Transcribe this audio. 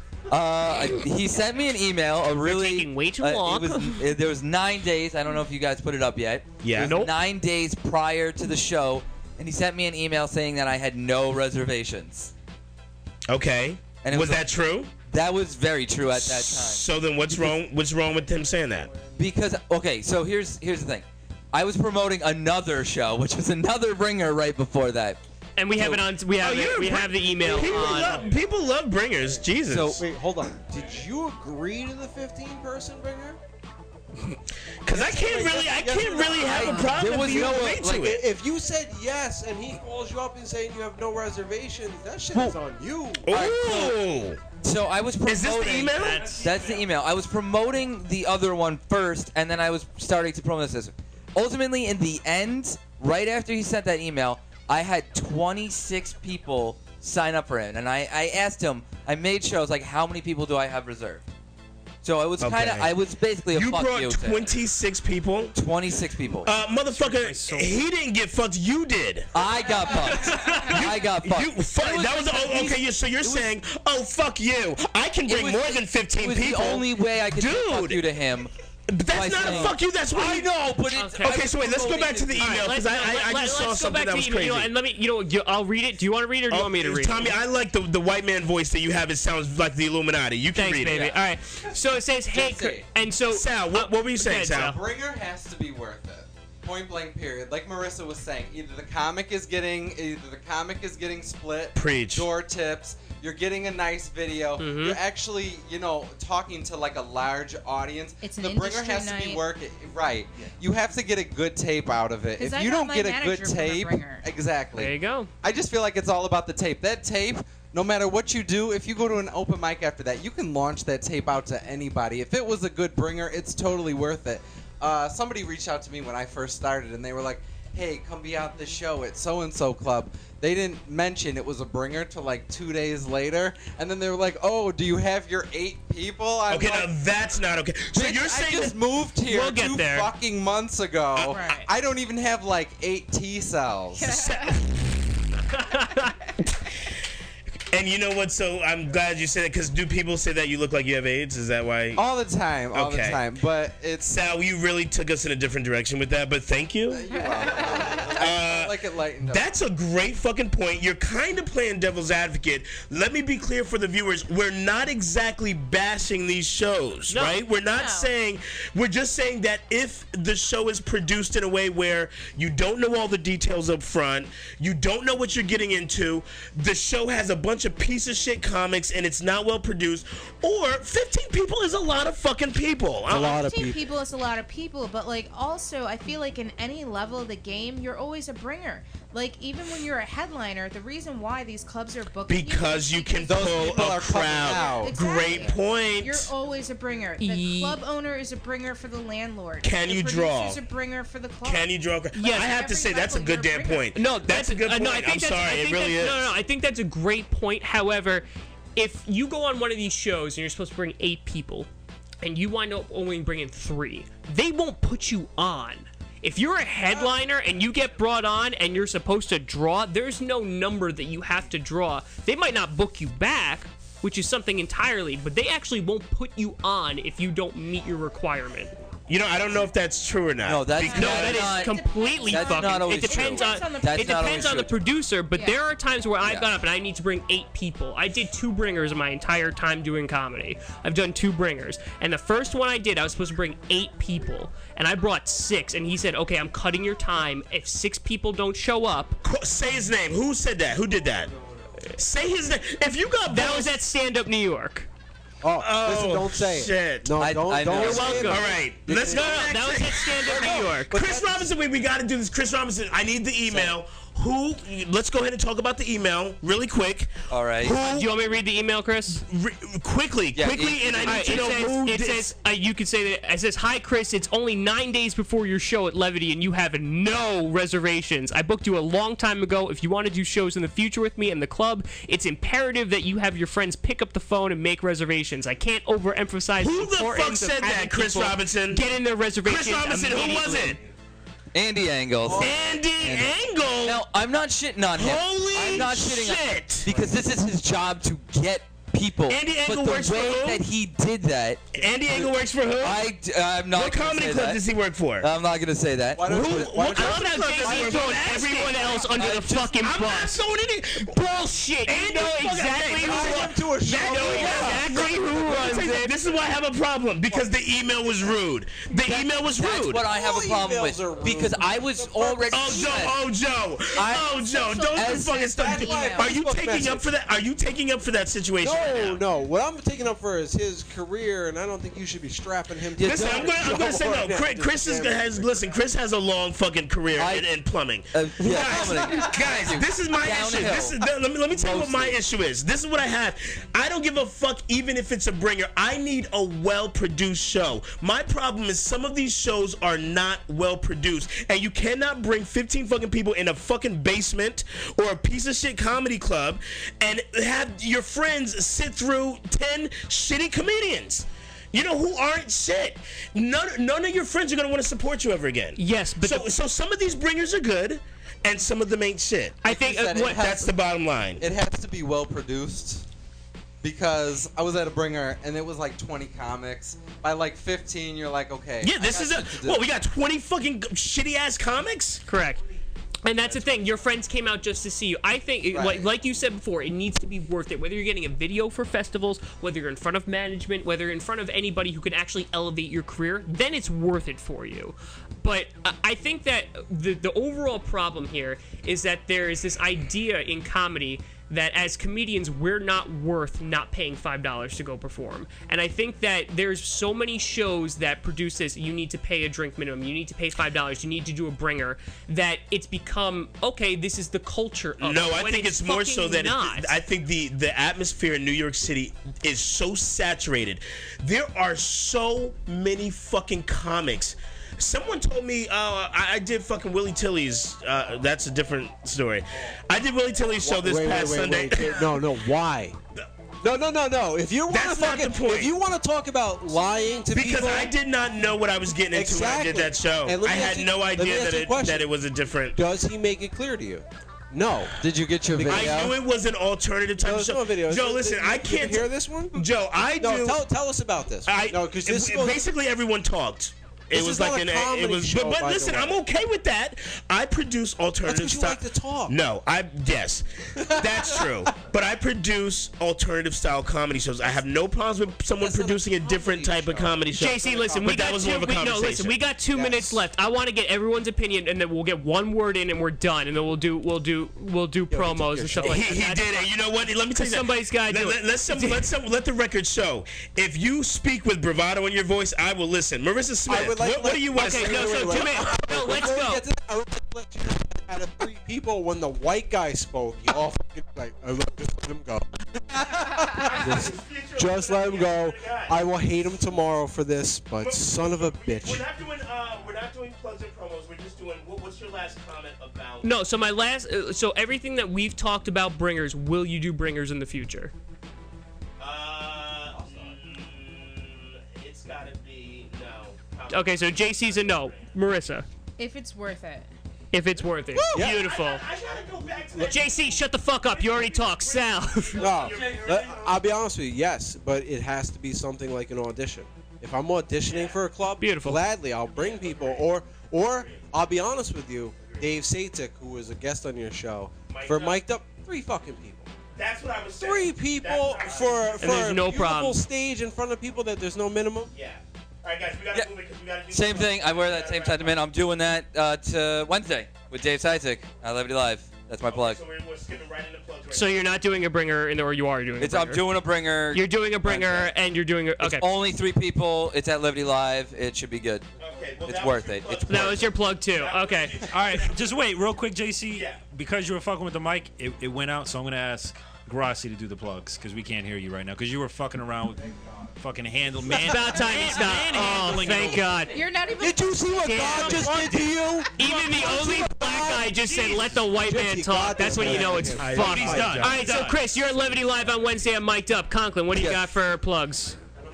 Uh, he sent me an email. A really taking way too long. It was, it- there was nine days. I don't know if you guys put it up yet. Yeah. It was Nope. Nine days prior to the show, and he sent me an email saying that I had no reservations. Okay. And it was was that true? That was very true at that time. So then, what's wrong? What's wrong with him saying that? Because okay, so here's here's the thing. I was promoting another show, which was another ringer right before that. And we have it on. We have you're it, a we br- have the email People on. love- people love bringers. Jesus. So wait, hold on. Did you agree to the 15 person bringer? Because I can't really, I can't really have a problem if you agree to like, it. If you said yes and he calls you up and saying you have no reservations, that shit is on you. Oh. Ooh. So I was promoting. Is this the email? That's, the email. I was promoting the other one first, and then I was starting to promote this. Ultimately, in the end, right after he sent that email, I had 26 people sign up for him, and I, I asked him. I made sure I was like, "How many people do I have reserved?" So I was kind of, Okay. I was basically a You fuck brought you. to him. 26 people. 26 people. Uh, motherfucker, he didn't get fucked. You did. I got fucked. I got fucked. You fuck, that was oh, okay. you- So you're saying, oh fuck you. I can It bring was more the- than 15 it was people. the only way I could say fuck Dude. you to him. But by that's not saying- a fuck you. That's what I he- know, but it's, Okay, so wait, let's go back to the All right, email let's- because I, I, I just let- let's saw go something back to that was the email, crazy. and let me, you know, you- I'll read it. Do you want to read it, or do you want me to read it? Tommy, I like the, the white man voice that you have. It sounds like the Illuminati. You can Thanks, read baby. it. All right. So it says, "Hey," Just say it. and so Sal, what, what were you saying, Sal? Bringer has to be worth it. Point blank. Period. Like Marissa was saying, either the comic is getting either the comic is getting split. Preach. Door tips. You're getting a nice video. Mhm. You're actually, you know, talking to like a large audience. It's an the bringer industry has to night. be worth it. Right. You have to get a good tape out of it. 'Cause If I you got don't my get a good manager from the tape, Bringer. exactly. There you go. I just feel like it's all about the tape. That tape No matter what you do, if you go to an open mic after that, you can launch that tape out to anybody. If it was a good bringer, it's totally worth it. Uh, somebody reached out to me when I first started, and they were like, "Hey, come be out the show at so and so club." They didn't mention it was a bringer till like two days later, and then they were like, "Oh, do you have your eight people?" I'm Okay, like, now that's not okay. So Bitch, you're saying I just that- moved here We'll get two there. fucking months ago. Right. I don't even have like eight T cells. And you know what? So I'm glad you said it because do people say that you look like you have AIDS? Is that why? All the time, all the time. But it's Sal, you really took us in a different direction with that. But thank you. I like it lightened up. That's a great fucking point. You're kind of playing devil's advocate. Let me be clear for the viewers. We're not exactly bashing these shows, right? We're not saying, we're just saying that if the show is produced in a way where you don't know all the details up front, you don't know what you're getting into, the show has a bunch of piece of shit comics and it's not well produced, or 15 people is a lot of fucking people. Uh, A lot 15 people. is a lot of people, but like also, I feel like in any level of the game, you're always a bringer. Like even when you're a headliner, the reason why these clubs are booking you Because you can pull people a are coming crowd. out. Great point. You're always a bringer. The Ye- club owner is a bringer for the landlord. Can the you draw? producer's a bringer for the club. Can you draw? Yeah, I have to say that's a good damn point. No, that's a good Uh, point. no, I think I'm that's- I sorry, it think really that's- is. No, no, no, I think that's a great point. However, if you go on one of these shows and you're supposed to bring eight people, and you wind up only bringing three, they won't put you on. If you're a headliner and you get brought on and you're supposed to draw, there's no number that you have to draw. They might not book you back, which is something entirely, but they actually won't put you on if you don't meet your requirement. You know, I don't know if that's true or not. No, that's Because- no, that is completely That's fucking. not always it depends true. on, That's it not always depends on the true. producer, but Yeah. there are times where I've Yeah. gone up and I need to bring eight people. I did two bringers my entire time doing comedy. I've done two bringers, and the first one I did, I was supposed to bring eight people, and I brought six, and he said, "Okay, I'm cutting your time. If six people don't show up, say his name. Who said that? Who did that? Say his name. If you got that was at Stand Up New York. Oh, Oh, listen, don't say shit. it. No, don't. don't You're say welcome. It. All right, let's go. No, no, back that to- was at Stand Up New York. Chris Robinson, we, we got to do this. Chris Robinson, I need the email. Who? Let's go ahead and talk about the email really quick. All right. Do you want me to read the email, Chris? quickly, quickly, and I need Alright, to it know says, who it did- says uh, you could say that it says hi Chris it's only nine days before your show at Levity and you have no reservations I booked you a long time ago if you want to do shows in the future with me and the club it's imperative that you have your friends pick up the phone and make reservations I can't overemphasize Who the the fuck importance of said having that, Chris people Robinson? get in their reservations Chris Robinson, who was immediately. it? Andy Angles. Andy Angle. Now I'm not shitting on him. Holy I'm not shitting on him shit. because this is his job to get people. Andy Angle but the works for way who? that he did that. Andy Angle works for who? I, am not. What gonna comedy say club that. Uh, does he work for? I'm not gonna say that. Who? What I love comedy how club does he Jay-Z work throwing for? everyone else under I the just- fucking I'm bus. not going any bullshit. You know exactly who run- you know exactly who runs it. This is why I have a problem because the email was rude. The email was rude. That's what I have a problem with because I was already. Oh Joe, oh Joe, I- oh Joe, don't you As- fucking start. That's why I Are you Facebook taking up message. for that? Are you taking up for that situation? right No, now? no. What I'm taking up for is his career, and I don't think you should be strapping him. To Listen, I'm gonna, I'm gonna say no. Chris, Chris is, has listen. Chris has a long fucking career in, in plumbing. Uh, guys, guys, this is my issue. Downhill. This is let me, let me tell you what my issue is. This is what I have. I don't give a fuck even if it's a bringer. I need a well produced show. My problem is some of these shows are not well produced, and you cannot bring 15 fucking people in a fucking basement or a piece of shit comedy club and have your friends sit through 10 shitty comedians. You know who aren't shit. None, none of your friends are gonna want to support you ever again. Yes, but so so some of these bringers are good, and some of them ain't shit. I Like think you uh, said, it what- has- that's the bottom line. It has to be well produced because I was at a bringer and it was like 20 comics. By like 15, you're like, okay. Yeah, I this got is a shit to do. well. We got twenty fucking shitty ass comics. Correct. And that's the thing. Your friends came out just to see you. I think, it- like, Right. like you said before, it needs to be worth it. Whether you're getting a video for festivals, whether you're in front of management, whether you're in front of anybody who can actually elevate your career, then it's worth it for you. But I- I think that the the overall problem here is that there is this idea in comedy that as comedians we're not worth not paying five dollars to go perform and i think that there's so many shows that produce this you need to pay a drink minimum you need to pay five dollars you need to do a bringer that it's become okay this is the culture of No, it, I when think it's, more so fucking that it- not. I think the the atmosphere in New York City is so saturated. There are so many fucking comics. Someone told me uh, I, I did fucking Willie Tilly's. Uh, that's a different story. I did Willie Tilly's show this wait, wait, past wait, Sunday. wait. No, no. Why? No, no, no, no. If you want to That's not fucking, the point. if you want to talk about lying to because people, I did not know what I was getting into when I Exactly. did that show. And let I me ask had you- no let me idea ask that you a it question. that it was a different. Does he make it clear to you? No. Did you get your I knew it was an alternative type of There's show. no videos. Joe, You- listen, you- I you can't hear this one. Joe, I no, do. Tell, tell us about this. I no, because this it- goes- basically everyone talked. It This was is like not an a it comedy was show, but, but by the listen, way. I'm okay with that. I produce alternative That's 'cause you style. like to talk. No, I yes. That's true. But I produce alternative style comedy shows. I have no problems with someone producing a, different type of comedy show. JC, listen, but we that got was two, more of a we, conversation. no, listen, we got two minutes left. I want to get everyone's opinion, and then we'll get one word in, and we're done, and then we'll do we'll do we'll do promos and stuff like he, that. He did it. You know what? Let me tell you. Somebody's got to let, do let, it. let, some, let, some, let the record show. If you speak with bravado in your voice, I will listen. Marissa Smith, would like- what, what do you want okay, to say? no, so two minutes. No, let's go. I would like to let you know, out of three people, when the white guy spoke, you all fucking like, I love, just let him go. just, just let him go. I will hate him tomorrow for this, but son of a bitch. not doing, uh, we're not doing plugs and promos. We're just doing, what's your last comment about? No, so my last, uh, so everything that we've talked about bringers, will you do bringers in the future? Uh, it's got to be no. Okay, so JC's a no. Marissa, If it's worth it. if it's worth it, Yeah. beautiful. JC, shut the fuck up. You already talked. Sal. No, let- I'll be honest with you. Yes, but it has to be something like an audition. If I'm auditioning for a club, Beautiful. gladly I'll bring people. Or, or I'll be honest with you, Dave Satik, who was a guest on your show, for mic'd up three fucking people. That's what I was saying. Three people uh, for for there's a no beautiful problem. stage in front of people that there's no minimum. Yeah. All right, guys, we gotta move it because we gotta do. Same thing. I wear that same sentiment. I'm doing that uh, to Wednesday with Dave Sizek. I love you live. That's my plug. So you're not doing a bringer, in the, or you are doing. It's, a I'm bringer. doing a bringer. You're doing a bringer, and you're doing a. Okay. It's only three people. It's at Liberty Live. It should be good. it's worth it. It's that was your plug too. Okay. All right, just wait, real quick, JC. Because you were fucking with the mic, it, it went out, so I'm gonna ask Grassi to do the plugs because we can't hear you right now because you were fucking around with fucking handle man. It's about time you stopped. Oh, manhandling thank it. God. You're not even. Did you see what God just did to you? Even the only black guy just said, "Let the white man talk." That's when you know it's I- fucked. he's done. All right, He's so done. Chris, you're at Levity Live on Wednesday. I'm mic'd up. Conklin, what do you got for plugs?